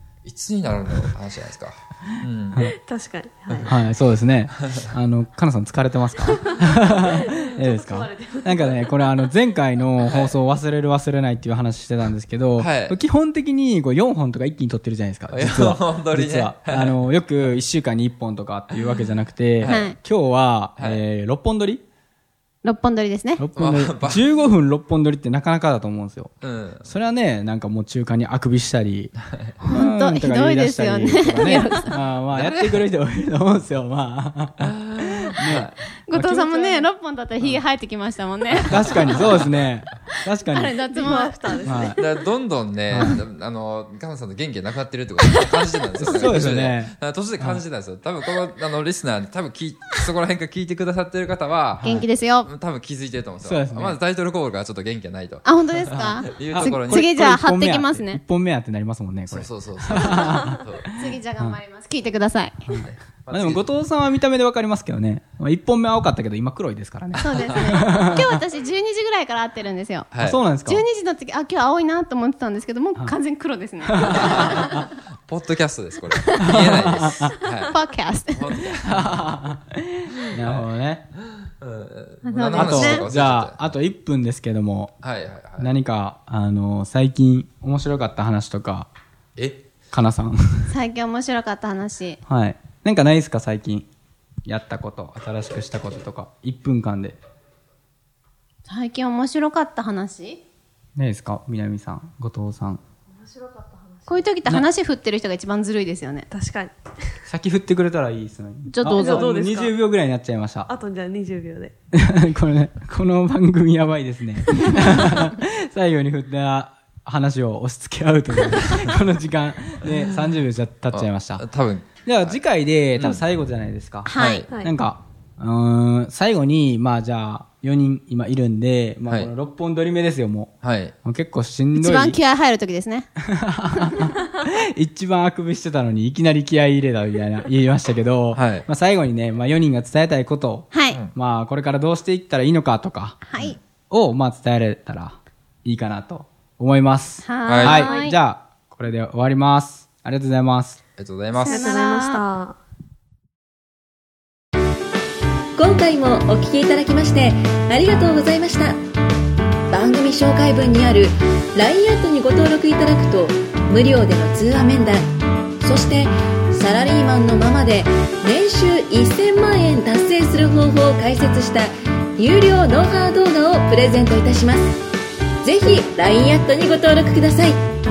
いつになるんだろうって話じゃないですか。うん。確かに。はう。いはい、そうですね。あの、かなさん疲れてますかええですかなんかね、これあの、前回の放送忘れる忘れないっていう話してたんですけど、はい基本的にこう4本とか一気に撮ってるじゃないですか。実は。本当にね実は。あの、よく1週間に1本とかっていうわけじゃなくて、はい今日は、はいえー、6本撮り6本撮りですね。六本撮り。あば15分6本撮りってなかなかだと思うんですよ。うん。それはね、なんかもう中間にあくびしたり、んとうんとか言出したりひどいですとかね。 まあまあ、やってくれる人多いと思うんですよ、まあ。ね後藤さんもね、6本だったらヒゲ生えてきましたもんね。確かに、そうですね。確かに。脱今ア毛フ。ターです。はい。だからどんどんね、あの、ガンさんの元気がなくなってるってことを感じてたんですよ。そうですよね途中で。途中で感じてたんですよ。多分この、あの、リスナー、多分き、そこら辺から聞いてくださってる方は、元気ですよ。多分気づいてると思うんですそうよ。ですねまずタイトルコールからちょっと元気がないと。あ、本当です かいうところにつ次じゃあこれ貼ってきます一ね。本目やってなりますもんね、こそうれ。そうそうそう。そう次じゃあ頑張ります。聞いてください。まあでも、後藤さんは見た目でわかりますけどね。まあ一本目青かったけど、今黒いですからね。そうですね。今日私12時ぐらいから会ってるんですよ。はいあそうなんですか12時の時、あ、今日青いなと思ってたんですけど、もう完全黒 ですね。ポッドキャストです、これ。見えないです。はパーキャスト。い。ポッドキャスなるほどね。ト。なる何のほあ話としてたか忘れ、ちじゃゃっあ、あと1分ですけども、た。はいはいはい。何か、あの、最近面白かった話とか、えかなさん。 最近面白かった話。はい。なんかないですか最近。やったこと、新しくしたこととか、1分間で。最近面白かった話ないですか南さん、後藤さん。こういう時って話振ってる人が一番ずるいですよね。確かに。先振ってくれたらいいですね。じゃあどうぞあどうですか20秒ぐらいになっちゃいました。 あとじゃあ20秒で。これね、この番組やばいですね。 最後に振った話を押し付け合う という、この時間で30秒じゃ経っちゃいましたあ。多分。では次回で、多分最後じゃないですか。はい。はいなんか、うーん、最後に、まあじゃあ、4人今いるんで、まあはいこの6本撮り目ですよ、もはい。う。もう結構しんどい。一番気合入る時ですね。一番あくびしてたのに、いきなり気合い入れたみたいな言いましたけど、はいまあ最後にね、まあ4人が伝えたいことを、はい。まあこれからどうしていったらいいのかとか、はい。を、まあ伝えられたらいいかなと思います。ははいーいじゃあ、これで終わります。ありがとうございます。ありがとうございまありがす。とうございました。今回もお聞きいただきましてありがとうございました番組紹介文にある LINE アットにご登録いただくと無料での通話面談そしてサラリーマンのままで年収1000万円達成する方法を解説した有料ノウハウ動画をプレゼントいたしますぜひ LINE アットにご登録ください